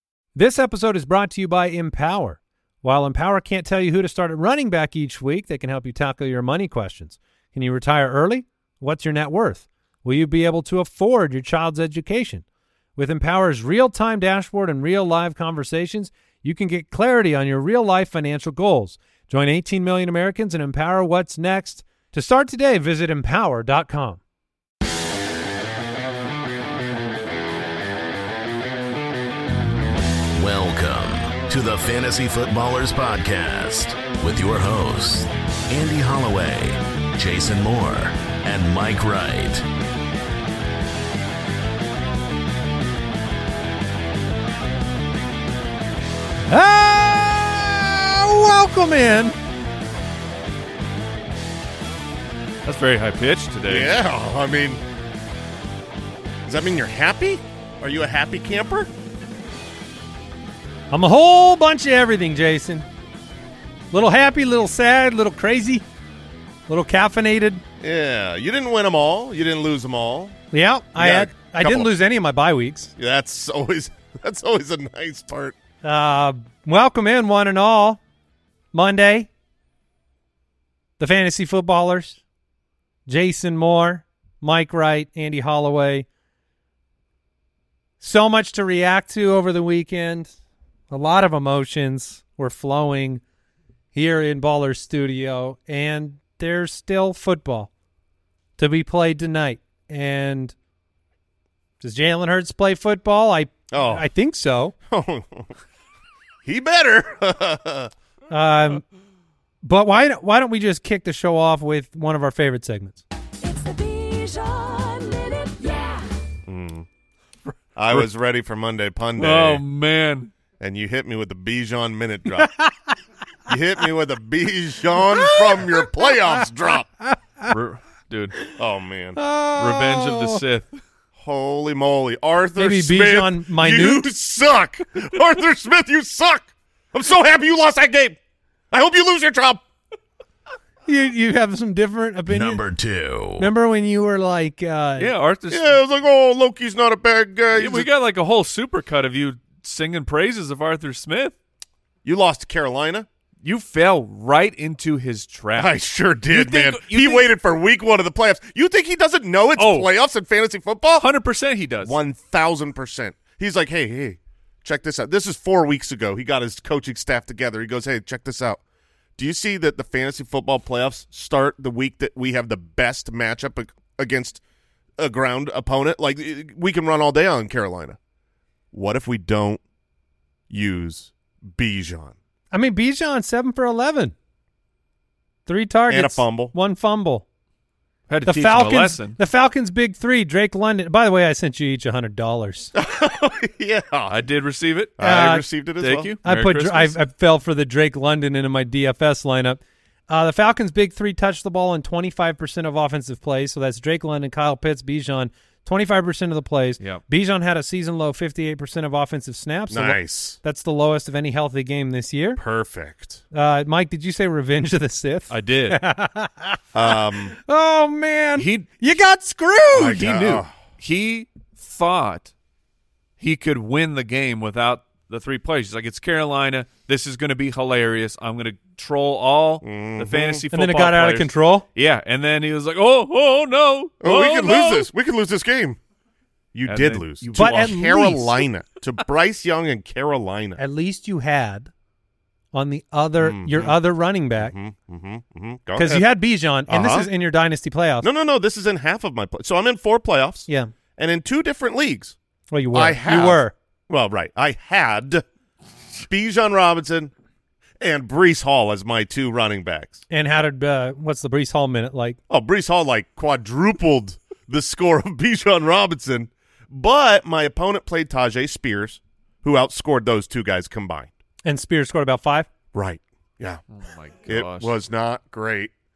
This episode is brought to you by Empower. While Empower can't tell you who to start at running back each week, they can help you tackle your money questions. Can you retire early? What's your net worth? Will you be able to afford your child's education? With Empower's real time dashboard and real live conversations, you can get clarity on your real life financial goals. Join 18 million Americans and empower what's next. To start today, visit empower.com. Welcome to the Fantasy Footballers Podcast with your hosts, Andy Holloway, Jason Moore, and Mike Wright. Ah, welcome in. That's very high pitched today. Yeah, I mean, does that mean you're happy? Are you a happy camper? I'm a whole bunch of everything, Jason. Little happy, little sad, little crazy, little caffeinated. Yeah, you didn't win them all. You didn't lose them all. Yeah, I Yeah, had, I didn't couple. lose any of my bye weeks. That's always that's always a nice part. Uh, welcome in, one and all. Monday, the fantasy footballers, Jason Moore, Mike Wright, Andy Holloway. So much to react to over the weekend. A lot of emotions were flowing here in Baller's studio, and there's still football to be played tonight. And does Jalen Hurts play football? I Oh. I think so. he better. yeah, Um, but why why don't we just kick the show off with one of our favorite segments? It's the Bijan Minute, yeah. I was ready for Monday pun day, Oh man. and you hit me with the Bijan minute drop. you hit me with a Bijan from your playoffs drop. Re- dude. Oh man, Revenge of the Sith. holy moly, Arthur Oh. Maybe Smith, Bijan Minute? you suck. Arthur Smith, you suck. I'm so happy you lost that game. I hope you lose your job. You you have some different opinions. Number two. Remember when you were like, uh, Yeah, Arthur. Yeah, I was like, oh, Loki's not a bad guy. Yeah, we got like a whole supercut of you singing praises of Arthur Smith. you lost to Carolina. You fell right into his trap. I sure did, man. think- you he think- waited for week one of the playoffs. You think he doesn't know it's Oh. playoffs in fantasy football? 100% he does. One thousand percent. He's like, hey, hey, check this out. This is four weeks ago. He got his coaching staff together. He goes, hey, check this out. Do you see that the fantasy football playoffs start the week that we have the best matchup ag- against a ground opponent? Like i- we can run all day on Carolina. What if we don't use Bijan? I mean Bijan seven for eleven, three targets fumble. one fumble. Had to The teach him a Falcons, lesson. the Falcons big three. Drake London. By the way, I sent you each a hundred dollars. yeah, I did receive it. Uh, I received it as Thank well. you. I Merry put I, Christmas. I fell for the Drake London into my DFS lineup. Uh, the Falcons' big three touched the ball in 25% of offensive plays, so that's Drake London, Kyle Pitts, Bijan. 25% of the plays. Yep. Bijan had a season low 58% of offensive snaps. so lo- Nice. that's the lowest of any healthy game this year. Perfect. Uh, Mike, did you say Revenge of the Sith? I did. Um, oh man, He- you got screwed. Like, he uh, knew. He thought he could win the game without the three plays. He's like, it's Carolina. This is going to be hilarious. I'm going to troll all Mm-hmm. the fantasy and football then it got out of players." control. Yeah, and then he was like, "Oh, oh no! oh, we can no." lose this. We can lose this game. You And did then lose. you But to at Carolina. to Bryce Young and Carolina. At least you had on the other Mm-hmm. your other running back Mm-hmm, Go because ahead. you had Bijan, and Uh-huh. this is in your dynasty playoffs. no, no, no. This is in half of my play. So I'm in four playoffs. Yeah. and in two different leagues. Well, you were. I have. You were. Well, right. I had Bijan Robinson and Brees Hall as my two running backs. And how did uh, what's the Brees Hall minute like? Oh, Brees Hall like quadrupled the score of Bijan Robinson, but my opponent played Tajay Spears, who outscored those two guys combined. And Spears scored about five. Right. Yeah. Oh my It gosh. was not great.